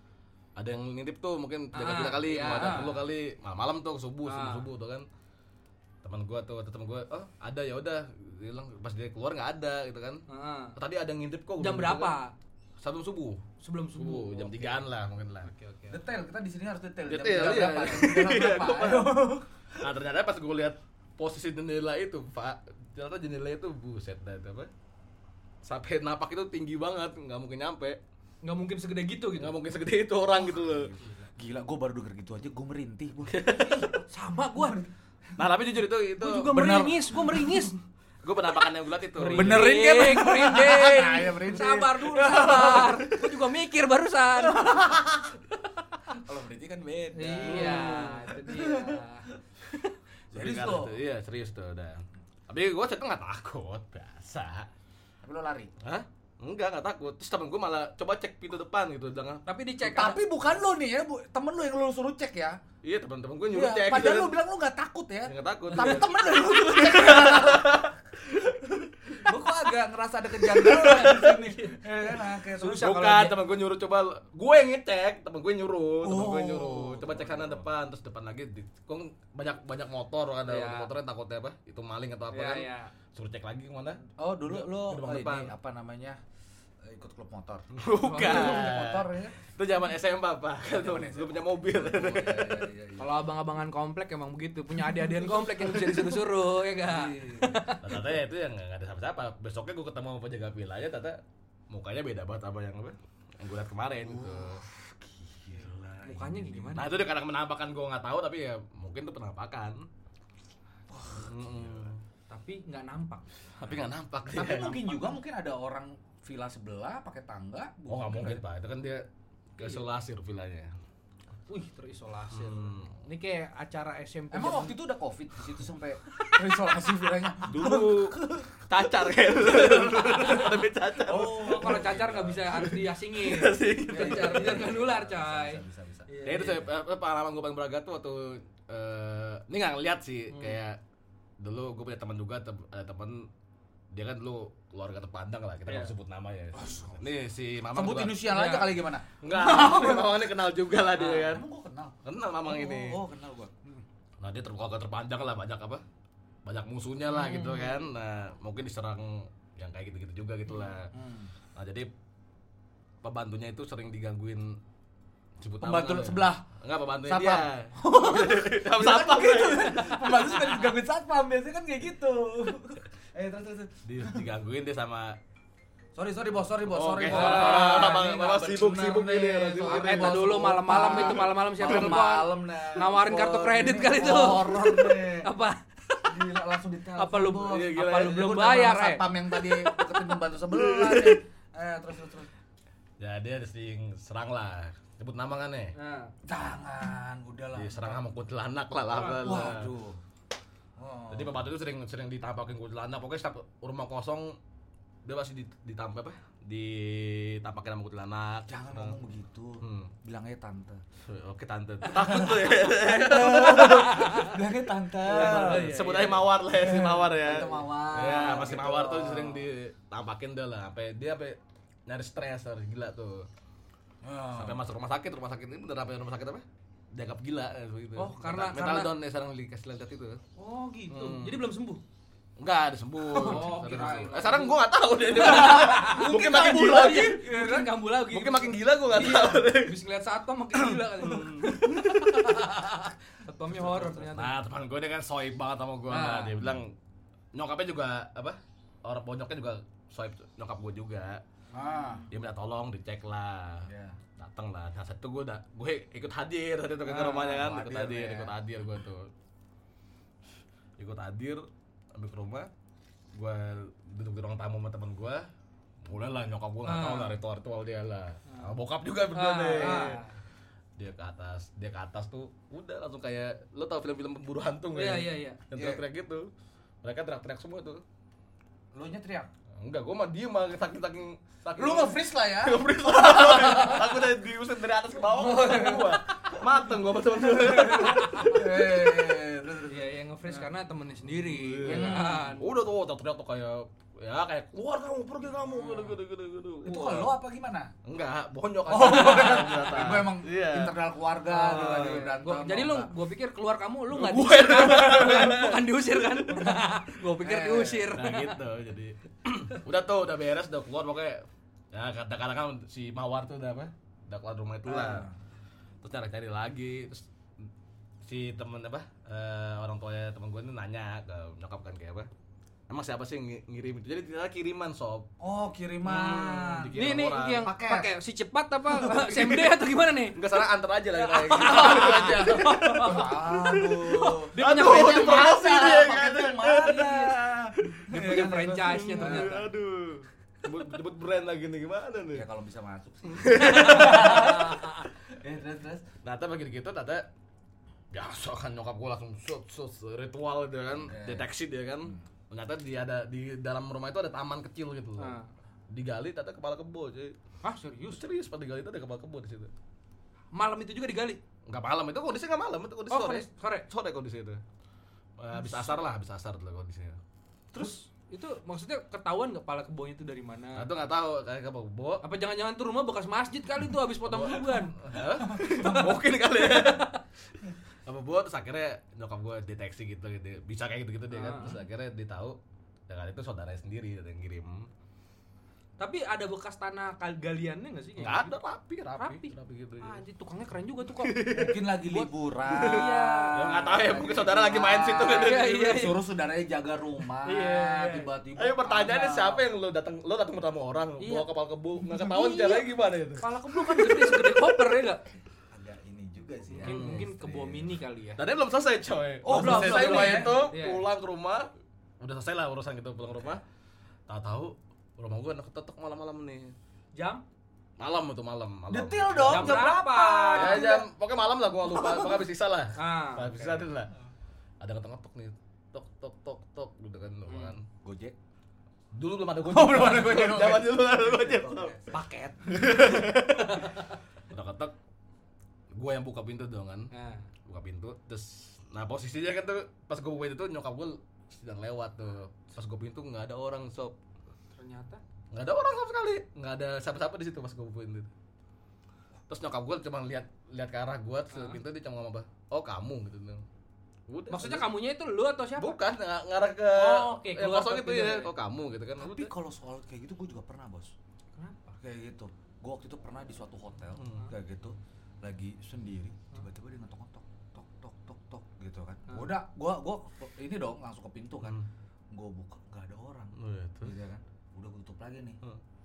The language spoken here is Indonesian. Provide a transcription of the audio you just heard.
ada yang ngintip tuh mungkin Ah, penjaga villa kali iya. Ah. mau ada perlu kali malam malam tuh subuh subuh subuh tuh kan teman gue tuh teman gue oh ada ya udah Dia bilang pas dia keluar nggak ada gitu kan Heeh. tadi ada yang ngintip kok gua Ah. Jam bilang gitu berapa? kan. Sebelum subuh. Sebelum subuh. Subuh, Uh, jam tigaan lah mungkin lah. Detail, kita di sini harus detail. Jam Detail, berapa? iya. Jam berapa? Aduh. Nah ternyata pas gue lihat posisi jendela itu pak, ternyata jendela itu buset dah itu apa? Sampai napak itu tinggi banget, nggak mungkin nyampe, Nggak mungkin segede gitu gitu. nggak mungkin segede itu orang gitu loh. Gila, gue baru denger gitu aja, gue merintih. Bu. Sama gua. Nah tapi jujur itu itu Gua juga Benar. meringis, gua meringis. gue penampakan yang gue liat itu. Benerin kan? Merinding, merinding. Nah, iya, merinding. Sabar dulu, sabar. Gua juga mikir barusan. Kalau merintih kan beda. iya, itu dia. Serius Serius lo? tuh, Iya serius tuh udah. Tapi gue cerita nggak takut, biasa. Tapi lo lari. Hah? Enggak, nggak takut. Terus temen gue malah coba cek pintu depan gitu, bilang Tapi dicek Tapi bukan lo nih ya, bu, temen lo yang lo suruh cek ya. iya teman-teman gue nyuruh Iya, cek. Padahal gitu lo kan. bilang lo gak takut ya. Nggak takut. Tapi temen lo yang lo suruh cek. Gue kok agak ngerasa ada kejanggalan di Iya. sini. Ya kan, nah, kayak Susah kalau Bukan, dia- temen gue nyuruh coba Gue yang ngecek, temen gue nyuruh Temen gue nyuruh, coba cek sana depan Terus depan lagi, di, kong banyak banyak motor kan Ada Iya. motornya takutnya apa, itu maling atau apa Iya, kan iya. Suruh cek lagi kemana Oh dulu lo Gerbang oh, depan. ini apa namanya eh, ikut klub motor. Iya. Bukan Klub motor ya. Itu zaman SMA pak, gue punya mobil Oh, iya, iya, ya. iya. kalau abang-abangan komplek emang begitu, punya adik-adikan komplek yang bisa disuruh-suruh, ya Iya, enggak? Nah, Tata ya itu yang nggak ada siapa-siapa Besoknya gue ketemu sama penjaga vilanya Tata Mukanya beda banget sama yang apa Yang gue liat kemarin gitu Mukanya kayak gimana? Nah itu dia kadang penampakan gue nggak tahu tapi ya mungkin itu penampakan Mm-mm. Tapi nggak nampak. Tapi nggak nampak Tapi dia. mungkin juga mungkin ada orang villa sebelah pakai tangga. Oh nggak mungkin pak, itu kan dia keselasir vilanya. Wih, terisolasi. Hmm. Ini kayak acara SMP. Emang waktu itu udah covid di situ sampai terisolasi villanya. Dulu cacar kan, lebih cacar. Oh, kalau cacar nggak bisa harus diasingin. Iya, Iya, cacar biar nggak nular, coy. Iya, Bisa bisa. Ya itu saya- apa, pengalaman gue paling berharga tuh waktu eh, ini nggak ngeliat sih kayak dulu gue punya teman juga tem- ada teman dia kan dulu keluarga terpandang lah kita nggak sebut nama ya. Nih si Mamang Sebut juga- inisial aja Iya. kali gimana? Enggak, si Mamang ini kenal juga lah dia kan. Iya, Emang gue kenal. Oh, Kenal Mamang ini. Oh, oh, kenal gua. Nah dia terbuka terpanjang lah banyak apa? Banyak musuhnya lah gitu Hmm. kan. Nah mungkin diserang yang kayak gitu-gitu juga gitu lah. Hmm. Nah jadi pembantunya itu sering digangguin sebut nama Pembantu nggak ya? sebelah. Enggak pembantunya Satpam. dia. Sama satpam gitu. Pembantu suka digangguin satpam biasanya kan kayak gitu. eh terus terus. terus. Di- digangguin dia sama Sorry sorry bos, sorry bos, sorry. Oke, bos. salah, Ah, salah, ini salah, nggak salah, sibuk, bener sibuk nih, ini, ya, orang sibuk sorry, ini. Eh, bos. tak dulu malam-malam itu malam-malam siapa yang telepon? Malam-malam nah. Nawarin kartu Bos, kredit ini kali itu. Horor nih. apa Gila langsung ditelepon. Apa lu- bos. iya, gila Apa ya. lu Gua belum udah merasa bayar eh? Satpam yang tadi deketin pembantu sebelah. nih. Eh terus terus terus. ya dia sering serang lah. Sebut nama kan nih. nah, Jangan, udahlah. Diserang sama kuntilanak Iya, lah lah. lah, lah. Waduh. Oh. Jadi pembantu itu sering sering ditampakin kuntilanak. Pokoknya setiap rumah kosong dia pasti dit- ditampak apa? Ditampakin sama kuntilanak. Jangan Nah. ngomong begitu. Hmm. Bilangnya tante. Oke tante. Takut tuh ya. Bilangnya tante. Iya, Sebut aja mawar lah ya, si mawar ya. Tante Mawar, Ya, masih gitu. mawar tuh sering ditampakin dah lah. Sampai dia sampai nyari stres, harus gila tuh. Oh. Sampai masuk rumah sakit, rumah sakit ini bener apa ya, rumah sakit apa? Dianggap gila eh, gitu. Oh, karena- mental karena- down ya sekarang dikasih lihat itu. oh gitu jadi belum sembuh Enggak, ada sembuh. Oh, Ada kirain. sembuh. Eh, sekarang gua enggak tahu deh. Ah, Mungkin, makin gila lagi. Iya kan? mungkin kambuh lagi Mungkin makin gila gua enggak tahu. deh. habis ngeliat satpam makin gila kan satpamnya horor ternyata Nah, teman gue dia kan soy banget sama gue. Nah, Nah. dia bilang nyokapnya juga apa? Orang bonyoknya juga soy nyokap gue juga. Ah. Dia minta tolong dicek lah. Iya. Datang lah. Nah, saat itu gue udah gue ikut hadir tadi tuh ke Ah, rumahnya kan, hadir ikut hadir, ya. ikut hadir gue tuh. Ikut hadir ambil ke rumah. Gue duduk di ruang tamu sama temen gue. Mulailah nyokap gue nggak tahu Ah. lah ritual-ritual dia lah. Nah, Bokap juga berdua Ah, deh ah. dia ke atas dia ke atas tuh udah langsung kayak lo tau film-film pemburu hantu nggak Iya, ya? iya, iya. yang teriak-teriak gitu mereka teriak-teriak semua tuh Lu nya teriak. enggak gua mah diem mah saking saking saking Lu nge-freeze lah ya. nge-freeze aku udah diusir dari atas ke bawah Oh, iya. gua mateng gua betul Eh, terus, terus. ya yang nge-freeze karena temennya sendiri ya Iya. kan udah tuh teriak-teriak tuh kayak ya kayak keluar kamu pergi kamu Hmm. gitu gitu gitu gitu Iya. Itu Wah. lo apa gimana? enggak bonyok Oh, aja ibu emang Iya. internal keluarga gitu lagi berantem. Oh, iya. Gua- jadi lu apa. gua pikir keluar kamu lu nggak Gua- diusir kan bukan, bukan diusir kan gua pikir Eh. diusir nah gitu jadi udah tuh udah beres udah keluar pokoknya ya kadang-kadang kan si mawar tuh udah apa udah keluar rumah itu lah terus nyari cari lagi terus si temen apa eh, orang tuanya temen gue ini nanya ke nyokap kan kayak apa emang siapa sih yang ngi- ngirim itu jadi ternyata kiriman sob Oh, kiriman. Hmm, ini nih orang. yang Paket. pakai si cepat apa SMD atau gimana nih enggak salah antar aja lah kayak gitu Antar aja Aduh. dia punya aduh franchise dipromosi dia Paketnya gitu. yang mana? dia punya franchise-nya ternyata aduh Nyebut- nyebut brand lagi nih gimana nih Ya kalau bisa masuk sih. Eh, terus terus. Nata begitu gitu Nata biasa kan nyokap gue langsung shot shot ritual gitu kan Iya. deteksi dia Hmm. kan ternyata di ada di dalam rumah itu ada taman kecil gitu loh. Ah. digali Tata kepala kebo jadi Hah Ah, serius? serius pas digali itu ada kepala kebo di situ Malam itu juga digali? nggak malam itu kondisi nggak malam itu kondisi Oh, sore kondisi sore. sore kondisi itu Eh, habis asar lah habis asar tuh kondisinya Terus itu maksudnya ketahuan nggak pala kebonya itu dari nah, mana? itu nggak tahu kayak kebo kebo Apa jangan-jangan tuh rumah bekas masjid kali tuh habis potong kuburan? Hah? mungkin kali ya apa buat terus akhirnya nyokap gue deteksi gitu gitu bisa kayak gitu gitu deh kan Ah. terus akhiranya dia tahu dan kali itu saudaranya sendiri yang ngirim Tapi ada bekas tanah kal- galiannya nggak Iya. sih? nggak ada rapi rapi Rapi. rapi, gitu Ah, anjir, tukangnya keren juga tuh kok. Mungkin lagi liburan. Iya. Ya, nggak tahu ya, mungkin saudara lagi main situ. Iya, iya, iya. Suruh saudaranya jaga rumah. Iya. Tiba-tiba. ayo ada. pertanyaannya siapa yang lo datang lo datang pertama orang Iya. bawa kepala kebu nggak ketahuan Iya. caranya gimana itu Pala kebo kan gede segede koper ya nggak? Ada ini juga sih. Iya, ya. Mungkin ada mungkin istri. kebo mini kali ya. tadi belum selesai coy Oh, belum selesai selesai gua ya? itu Iya. pulang ke rumah udah selesai lah urusan gitu pulang ke rumah Iya. tahu tahu rumah gue anak ketetok malam-malam nih Jam? malam itu malam malam Detail Oh, dong. Jam Jam berapa? berapa? ya jam pokoknya malam lah gua lupa pokoknya habis isa lah Ah, habis isa itu lah ada ketok-ketok nih tok tok tok tok gitu kan hmm. kan Gojek. dulu belum ada gojek oh, belum ada gojek zaman dulu belum ada gojek Paket. udah ketok gua yang buka pintu dong kan Nah, buka pintu terus nah posisinya kan tuh pas gua buka pintu tuh nyokap gua sedang lewat tuh pas gua pintu nggak ada orang sob ternyata nggak ada orang sama sekali nggak ada siapa-siapa di situ pas gue bukain itu terus nyokap gue cuma lihat lihat ke arah gue terus liat pintu dia cuma ngomong apa oh kamu gitu dong Udah, Maksudnya habis. kamunya itu lu atau siapa? Bukan, ng- ngarah ke Oh, oke, yang keluar kosong ke itu ya, pintu. kok kamu gitu kan. Tapi Udah. kalau soal kayak gitu gue juga pernah bos. Kenapa? Kayak gitu. Gue waktu itu pernah di suatu hotel Hmm. kayak gitu lagi sendiri tiba-tiba dia ngetok-ngetok tok tok tok tok gitu kan. Gua udah gua gua ini dong langsung ke pintu kan. Hmm. Gue buka nggak ada orang. Udah, Iya, terus. Gitu kan. Udah gue tutup lagi nih. Hmm.